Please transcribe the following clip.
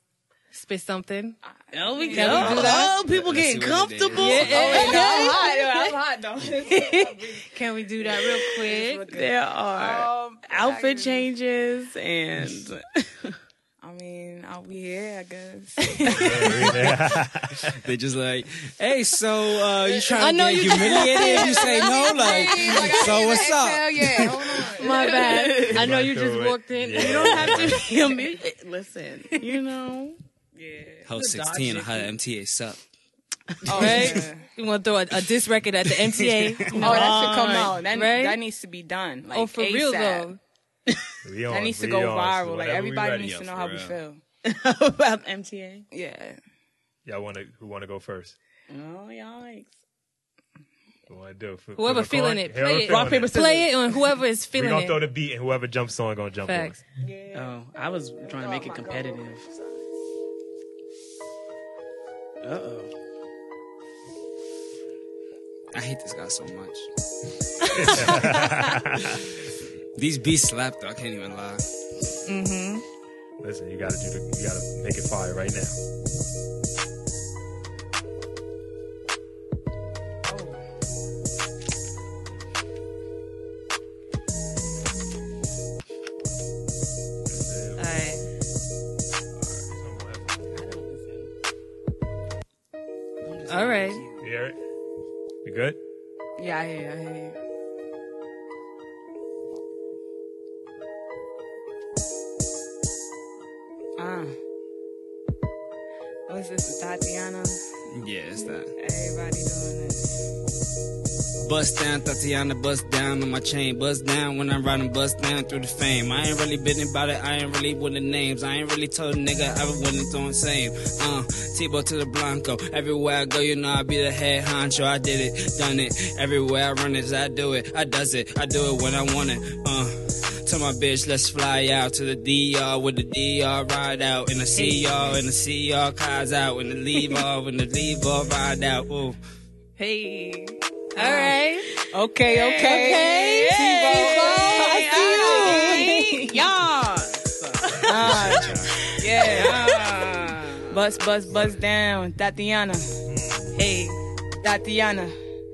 spit something? Oh, we Can we do that? Oh, people Let's see getting what they did. comfortable. Oh, I'm hot. yo, I'm hot though. Can we do that real quick? There are um, outfit I- changes and I mean, are we here? I guess. They just like, hey, so uh, you trying to know get you- humiliated? if you say no, like, so what's up? Hell yeah! Hold on. My bad. I know Like you the just way- walked in. Yeah. You don't have to. listen, you know. Ho sixteen, how the MTA suck. Oh, Right? yeah. You want to throw a, a diss record at the MTA? Oh, that should come out. That, Right? that needs to be done. Like, oh, for real ASAP. though. We on, That needs to we go on, so viral. Like whenever we everybody ready. needs to Yeah, know for how we real. feel. About MTA. Yeah. Y'all want to? Who want to go first? Oh, yikes. Who want to do? Who- Whoever who feeling going? it, play it. Whoever feeling Rock, paper, scissors. Play it on whoever is We feeling gonna throw it. the beat, and whoever jumps on gonna jump Facts. on. Oh, I was trying to make it competitive. Uh oh. I hate this guy so much. These beats slap though. I can't even lie. Listen, you gotta do. The, you gotta make it fire right now. All right. You hear it? You good? Yeah, I hear you, I hear you. Ah. What's Ah. this, Tatiana? Yeah, it's that. Everybody doing this. Bust down, Tatiana, bust down on my chain. Bust down when I'm riding, bust down through the fame. I ain't really been about it, I ain't really with the names. I ain't really told a nigga I was winning doing same. Uh, Tebow to the Blanco. Everywhere I go, you know I be the head honcho. I did it, done it. Everywhere I run is I do it, I does it, I do it when I want it. Uh, Tell my bitch, let's fly out to the DR with the DR ride out and the CR and the CR cars out and the leave off and the leave off ride out. Ooh. Hey. All right. Okay, okay. Hey. Tebow, I see you. Hey. Y'all. Yeah. Buzz, buzz, buzz down. Tatiana. Hey, Tatiana.